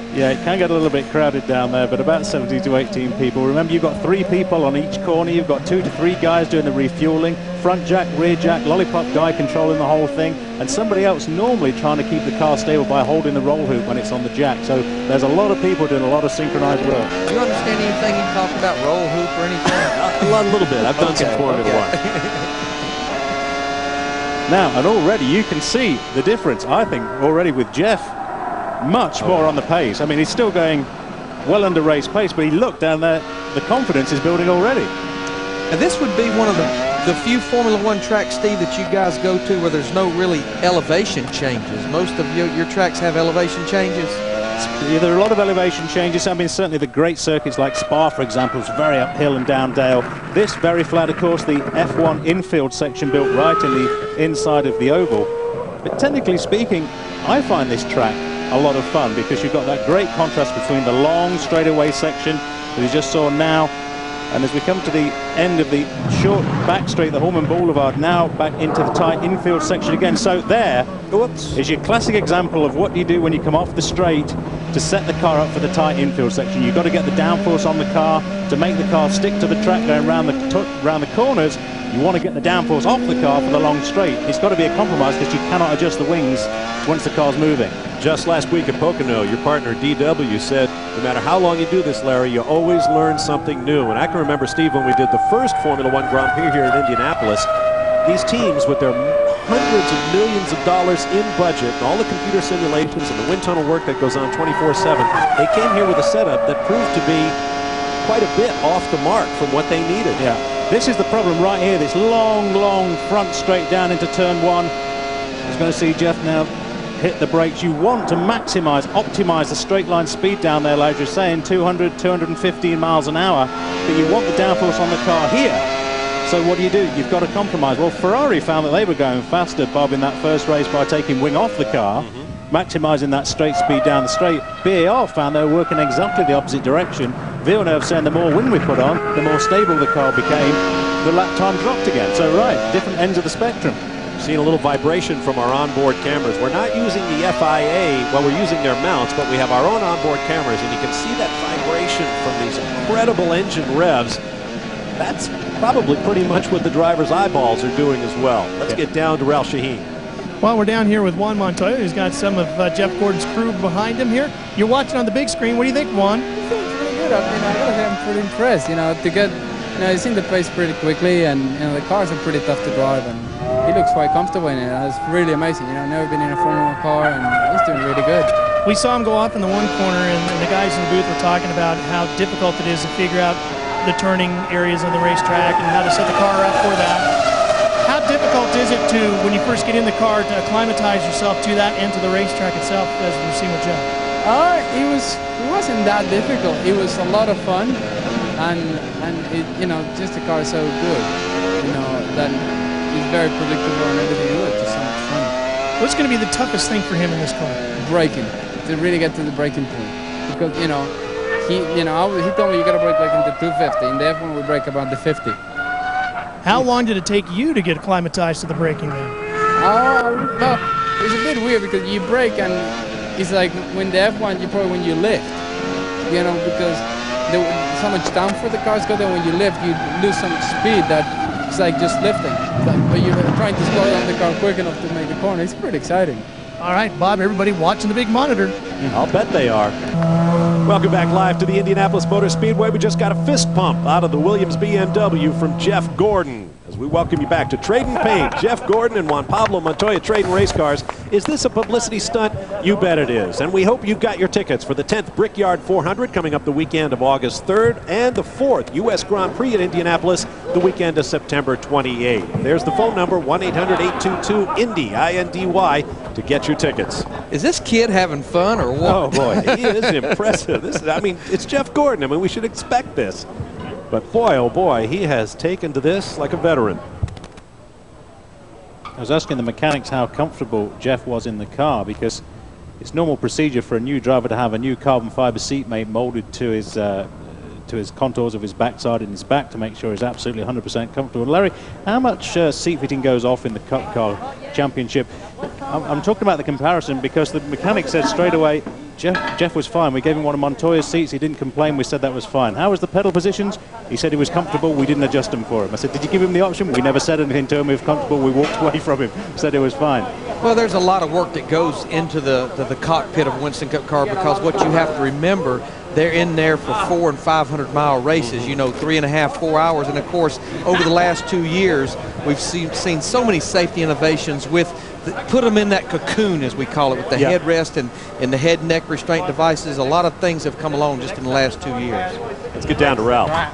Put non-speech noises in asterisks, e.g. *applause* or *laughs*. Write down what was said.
Yeah, it can get a little bit crowded down there, but about 17 to 18 people. Remember, you've got three people on each corner. You've got two to three guys doing the refueling, front jack, rear jack, lollipop guy controlling the whole thing, and somebody else normally trying to keep the car stable by holding the roll hoop when it's on the jack. So there's a lot of people doing a lot of synchronized work. Do you understand anything you talk about roll hoop or anything? a little bit. I've done some Okay, Formula okay. One. *laughs* Now, and already you can see the difference, I think, already with Jeff. Much oh. more on the pace. I mean, he's still going well under race pace, but he looked down there, the confidence is building already. And this would be one of the, the few Formula One tracks, Steve, that you guys go to where there's no really elevation changes. Most of your, your tracks have elevation changes. Yeah, there are a lot of elevation changes. I mean, certainly the great circuits like Spa, for example, is very uphill and down dale. This very flat, of course, the F1 infield section built right in the inside of the oval. But technically speaking, I find this track a lot of fun because you've got that great contrast between the long straightaway section that you just saw now and as we come to the end of the short back straight, the Hulman Boulevard, now back into the tight infield section again. So there Whoops. is your classic example of what you do when you come off the straight to set the car up for the tight infield section. You've got to get the downforce on the car to make the car stick to the track going round the, t- round the corners. You want to get the downforce off the car for the long straight. It's got to be a compromise because you cannot adjust the wings once the car's moving. Just last week at Pocono, your partner DW said, no matter how long you do this, Larry, you always learn something new. And I can remember, Steve, when we did the first Formula One Grand Prix here in Indianapolis, these teams with their hundreds of millions of dollars in budget all the computer simulations and the wind tunnel work that goes on 24-7, they came here with a setup that proved to be quite a bit off the mark from what they needed. Yeah, this is the problem right here. This long, long front straight down into turn one. Was going to see Jeff now hit the brakes. You want to maximize, optimize the straight line speed down there, like you're saying, 200, 215 miles an hour, but you want the downforce on the car here. So what do you do? You've got to compromise. Well, Ferrari found that they were going faster, Bob, in that first race by taking wing off the car, mm-hmm. maximizing that straight speed down the straight. BAR found they were working exactly the opposite direction. Villeneuve saying the more wing we put on, the more stable the car became. The lap time dropped again. So right, different ends of the spectrum. Seeing a little vibration from our onboard cameras. We're not using the FIA, well, we're using their mounts, but we have our own onboard cameras, and you can see that vibration from these incredible engine revs. That's probably pretty much what the driver's eyeballs are doing as well. Let's get down to Ralph Sheheen. Well, we're down here with Juan Montoya, who's got some of uh, Jeff Gordon's crew behind him here. You're watching on the big screen. What do you think, Juan? It's really good. I mean, I gotta say, I'm pretty impressed. You know, to get, you know, he's in the pace pretty quickly, and you know, the cars are pretty tough to drive, and he looks quite comfortable in it. It's really amazing. You know, I've never been in a Formula One car, and he's doing really good. We saw him go off in the one corner, and, and the guys in the booth were talking about how difficult it is to figure out the turning areas of the racetrack and how to set the car up for that. How difficult is it to, when you first get in the car, to acclimatize yourself to that and to the racetrack itself, as we're seeing with Jeff? Uh, it was, it wasn't that difficult. It was a lot of fun, and and it, you know, just the car is so good, you know, that it's very predictable and everything. It was just so much fun. What's going to be the toughest thing for him in this car? Braking to really get to the braking point, because you know, he, you know, he told me you got to break like into 250. In the F1 we break about the 50. How long did it take you to get acclimatized to the braking then? Uh, oh, well, it's a bit weird because you brake and it's like when the F1, you probably when you lift, you know, because there was so much down for the cars go there when you lift, you lose so much speed that it's like just lifting. Like, but you're trying to slow down the car quick enough to make the corner. It's pretty exciting. All right, Bob, everybody watching the big monitor. I'll bet they are. Uh, Welcome back live to the Indianapolis Motor Speedway. We just got a fist pump out of the Williams BMW from Jeff Gordon as We welcome you back to Trading Paint. Jeff Gordon and Juan Pablo Montoya trading race cars. Is this a publicity stunt? You bet it is. And we hope you've got your tickets for the 10th Brickyard 400 coming up the weekend of August 3rd and the 4th U.S. Grand Prix at Indianapolis the weekend of September 28th. There's the phone number 1 800 822 INDY, I N D Y, to get your tickets. Is this kid having fun or what? Oh, boy, he is *laughs* impressive. This is, I mean, it's Jeff Gordon. I mean, we should expect this. But boy, oh boy, he has taken to this like a veteran. I was asking the mechanics how comfortable Jeff was in the car because it's normal procedure for a new driver to have a new carbon fiber seat mate molded to his uh, to his contours of his backside and his back to make sure he's absolutely 100% comfortable. Larry, how much uh, seat fitting goes off in the Cup Car Championship? I'm, I'm, talking about the comparison because the mechanic said straight away Jeff, Jeff was fine. We gave him one of Montoya's seats. He didn't complain. We said that was fine. How was the pedal positions? He said he was comfortable. We didn't adjust them for him. I said, did you give him the option? We never said anything to him. He was comfortable. We walked *laughs* away from him. Said it was fine. Well, there's a lot of work that goes into the, the, the cockpit of a Winston Cup car because what you have to remember they're in there for four and 500 mile races, you know, three and a half, four hours. And of course, over the last two years, we've seen, seen so many safety innovations with the, put them in that cocoon, as we call it, with the yeah. headrest and, and the head neck restraint devices. A lot of things have come along just in the last two years. Let's get down to Ralph.